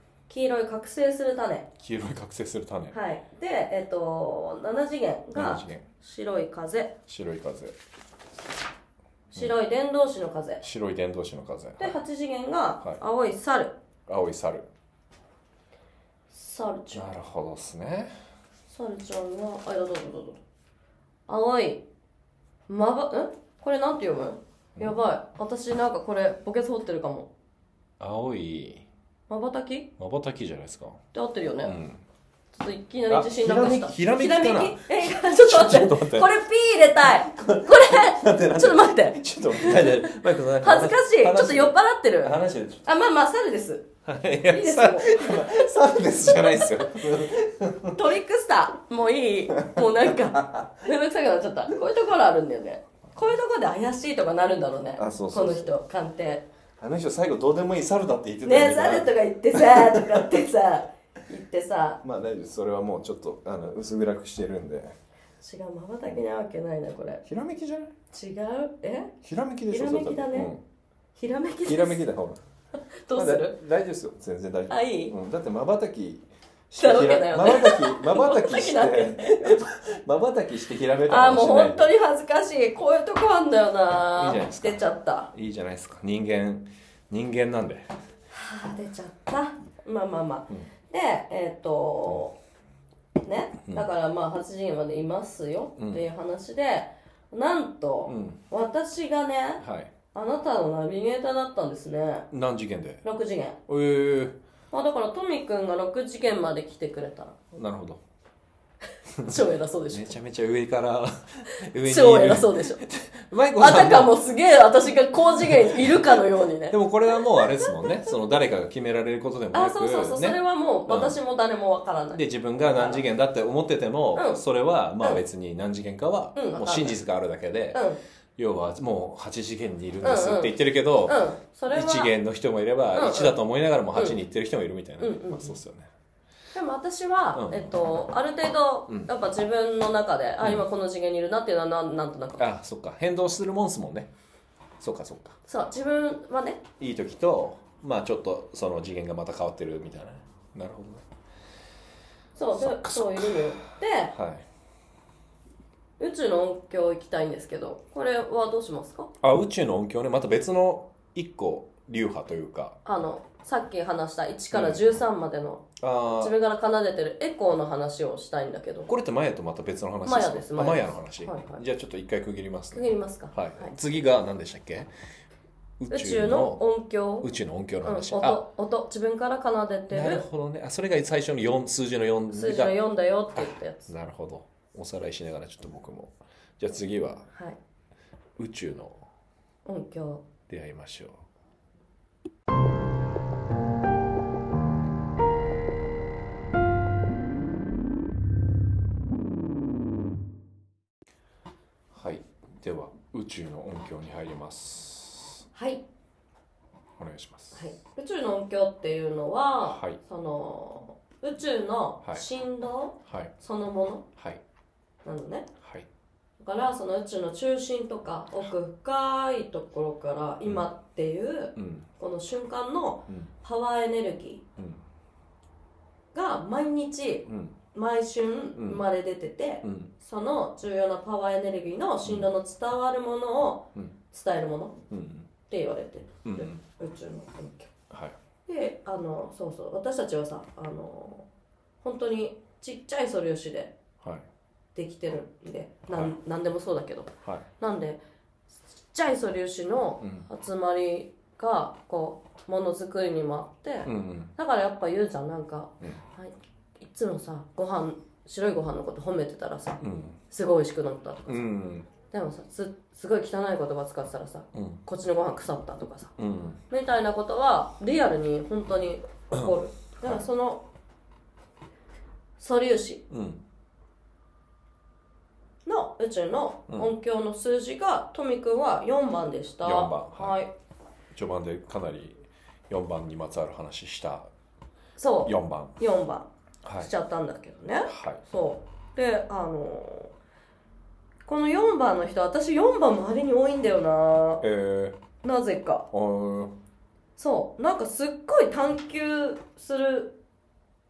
黄色い覚醒する種黄色い覚醒する種はいでえっと7次元7が次元白い風白い風白い伝道師の風白い伝道師の風で8次元がはい青い猿青い猿サルちゃんなるほどですねサルちゃんはあどうぞどうぞどうぞ青いまばんこれなんて読むやばい私なんかこれボケ掘ってるかも青いまばたきってまばたきじゃないですか、合ってるよね、うん、ちょっといきなり自信なくしたあひらめきひらめきかなひらめきえちょっと待ちってょっと待ってこれピー入れたいこ れちょっと待ってちょっと待ってマイクさん恥ずかしいちょっと酔っ払ってる 話してちょっあまあまあ猿ですといいいやですさよサルですじゃないですよトリックスターもういいもうなん かめんどくさくなっちゃったこういうところあるんだよねこういうところで怪しいとかなるんだろうねあそうそうそうこの人鑑定あの人最後どうでもいい猿だって言ってねえた猿よとか言ってさとかってさ 言ってさまあ大丈夫ですそれはもうちょっとあの薄暗くしてるんで違うまばたきなわけないなこれひらめきじゃない違うえひらめきでしょひらめきだそねれ多分ひらめきうん ですひらめきだほらどうするまあだ大丈夫ですよ全然大丈夫あいいうん、だってまばたきししたわけだよまねばたきまばたきしまばたきなてんまばたきしてひらめいたあーかももうしれない本当に恥ずかしいこういうとこあんだよないいじゃないですか出ちゃったいいじゃないですか人間人間なんであー出ちゃったまあまあまあ、うんでえっ、とねだからまあ8時までいますようんっていう話で、なんと、うん私がねはいあなたのナビゲーターだったんですね何事件で6次元えー、まあだからトミ君が6次元まで来てくれたなるほど超偉そうでしめょちゃめちゃ上から上にいる超偉そう でしょマイコさあんたかもすげえ私が高次元いるかのようにね でもこれはもうあれですも んねその誰かが決められることでもなあくそうそうそう、ねそれはもう私も誰もわからない、で自分が何次元だって思ってても、うんそれはまあ別に何次元かはうんもう真実があるだけで、うん要はもう8次元にいるんですって言ってるけど、うんそれは1元の人もいれうんうばん1だと思いながらも8に行ってる人もいるみたいな、うんうんうんまあ、そうっすよね、でも私は、うんえっと、ある程度、うんやっぱ自分の中で、あ今この次元にいるなっていうのはなんなんとなくあそっか変動するもんっすもんねそっかそっかそう自分はねいい時とまあちょっとその次元がまた変わってるみたいななるほそうでそういるのよでどねはい宇宙の音響行きたいんですけどこれはどうしますかあ宇宙の音響ねまた別の一個流派というかあのさっき話した1から13までの、あ自あ分から奏でてるエコーの話をしたいんだけどこれってマヤとまた別の話マヤですかあママヤヤでのす話、はいはいじゃあちょっと一回区切ります区切ねりますか、はい、次が何でしたっけ宇宇宙の音響宇宙の音響のうん、話、あ音音自分から奏でてなるるほどねあそれが最初の4数字の4数字の4だよって言ったやつなるほどおさらいしながらちょっと僕もじゃあ次ははい宇宙の音響出会いましょうはいでは宇宙の音響に入りますはいお願いしますはい、宇宙の音響っていうのは、はいその宇宙の振動はいそのもはいのなのねはいだからその宇宙の中心とか奥深いところから今っていううんこの瞬間のうんパワーエネルギうんーが毎日うん毎瞬生まれ出てて、うんその重要なパワーエネルギーの振動の伝わるものをうん伝えるものっうんて言われてうる、んうん宇宙の音響はいであのそうそう私たちはさあの本当にちっちゃい素粒子ではいできてるんでなん,、はいなんでもそうだけどはいなんでちっちゃい素粒子のうん集まりがこうものづくりにもあって、うんうんだからやっぱ言うじゃんなんか、うんはい、いつもさご飯白いご飯のこと褒めてたらさうんすごい美味しくなったとうかさ、んでもさすすごい汚い言葉使ってたらさうんこっちのご飯腐ったとかさうんみたいなことはリアルに本当に起こるだからその素粒子うんの宇宙の音響の数字が、トミ君は4番でした4番は、はい序盤でかなり4番にまつわる話したそ4番う4番はしちゃったんだけどね、はいそうであのーこの4番の人私4番周りに多いんだよえななぜかー、おーそうなんかすっごい探求する